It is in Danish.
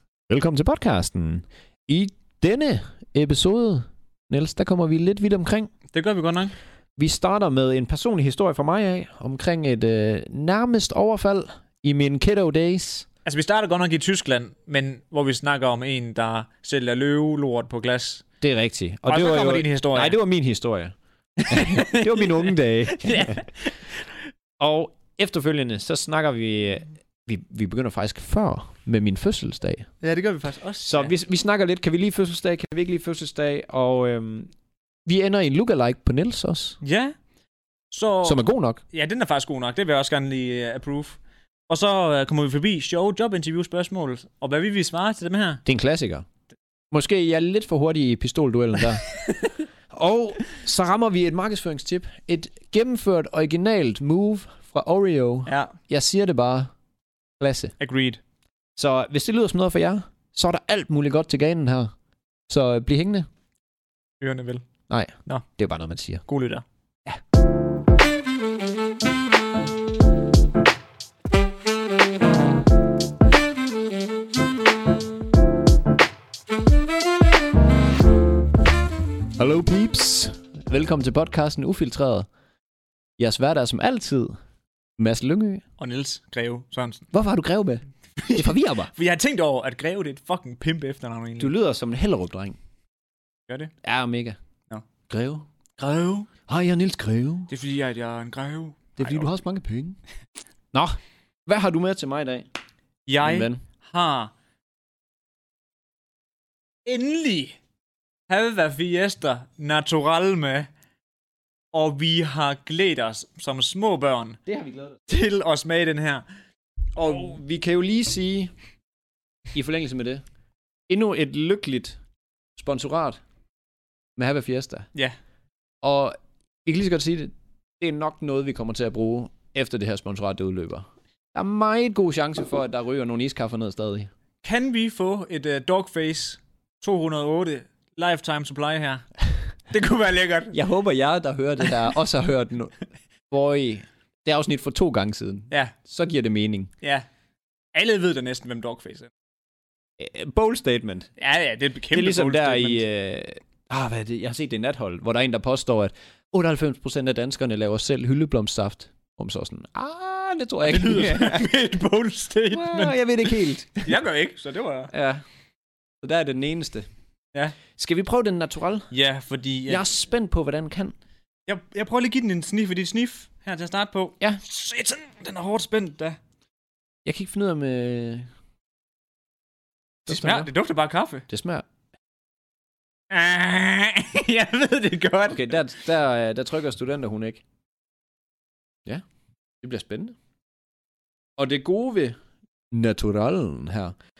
Velkommen til podcasten. I denne episode, Niels, der kommer vi lidt vidt omkring. Det gør vi godt nok. Vi starter med en personlig historie fra mig af, omkring et øh, nærmest overfald i mine kiddo days. Altså, vi starter godt nok i Tyskland, men hvor vi snakker om en, der sælger løvelort på glas. Det er rigtigt. Og, og det så var kommer jo... din historie. Nej, det var min historie. det var mine unge dage. Ja. Og efterfølgende, så snakker vi... øh, Vi, vi begynder faktisk før med min fødselsdag. ja, det gør vi faktisk også. Så ja. vi, vi snakker lidt, kan vi lide fødselsdag, kan vi ikke lide fødselsdag, og øhm, vi ender i en lookalike på Niels også, Ja. Så... oh. som er god nok. Ja, den er faktisk god nok. Det vil jeg også gerne lige uh, approve. Og så uh, kommer vi forbi sjove jobinterview spørgsmål. Og hvad vil vi svare til dem her? Det er en klassiker. Måske jeg er lidt for hurtig i pistolduellen der. og så rammer vi et markedsføringstip. Et gennemført originalt move fra Oreo. Ja, Jeg siger det bare. Klasse. agreed. Så hvis det lyder som noget for jer, så er der alt muligt godt til ganen her. Så øh, bliv hængende. Ørerne vil. Det er bare noget, man siger. God lytter. Hello peeps. Velkommen til podcasten Ufiltreret. Jeres hverdag er som altid. Mads Lyngø. Og Niels Greve Sørensen. Hvorfor har du greve med? Det forvirrer mig. For jeg har tænkt over, at Greve det er et fucking pimp efternavn egentlig. Du lyder som en hellerup-dreng. gør det. Ja, mega. Nå. Greve. Greve? Hej, jeg er Niels Greve. Det er fordi, at jeg er en greve. Det er fordi, du har så mange penge. Nå, hvad har du med til mig i dag, Jeg min ven? har endelig Halva Fiesta Natural med, og vi har glædet os som små børn Det har vi glædet os. til at smage den her. Og Og vi kan jo lige sige, i forlængelse med det, endnu et lykkeligt sponsorat med Habba Fiesta. Ja. Og vi kan lige så godt sige det, det er nok noget, vi kommer til at bruge, efter det her sponsorat det udløber. Der er meget god chance for, at der ryger nogle iskaffer ned stadig. kan vi få et uh, Dogface 208 Lifetime Supply her? Det kunne være lækkert. Jeg håber, jer, der hører det her, også har hørt no- hvor I, det er afsnit for to gange siden. Ja, Så giver det mening. ja. Alle ved da næsten, hvem Dogface er. Øh, Bold statement. Ja, ja, det er et kæmpe det er ligesom bold der i... statement. Øh, ah, hvad er det? Jeg har set det i Nathold, hvor der er en, der påstår, at 98% af danskerne laver selv hyldeblomstsaft. Om så er sådan, ah, det tror jeg Det ikke. lyder som et bold statement. ah, jeg ved det ikke helt. Jeg gør ikke, så det var... ja. Så der er den eneste. Ja. Skal vi prøve den natural? Ja. Ja, fordi... Jeg er spændt på, hvordan den kan. Jeg, jeg prøver lige at give den en snif, fordi snif her til at starte på. Ja. Satan, den er hårdt spændt da. Jeg kan ikke finde ud af med... Det, smager, det dufter bare af kaffe. Det smager. Ah, jeg ved det godt. Okay, der, der, øh, der trykker studenter hun ikke. Ja, det bliver spændende. Og det gode ved naturalen her,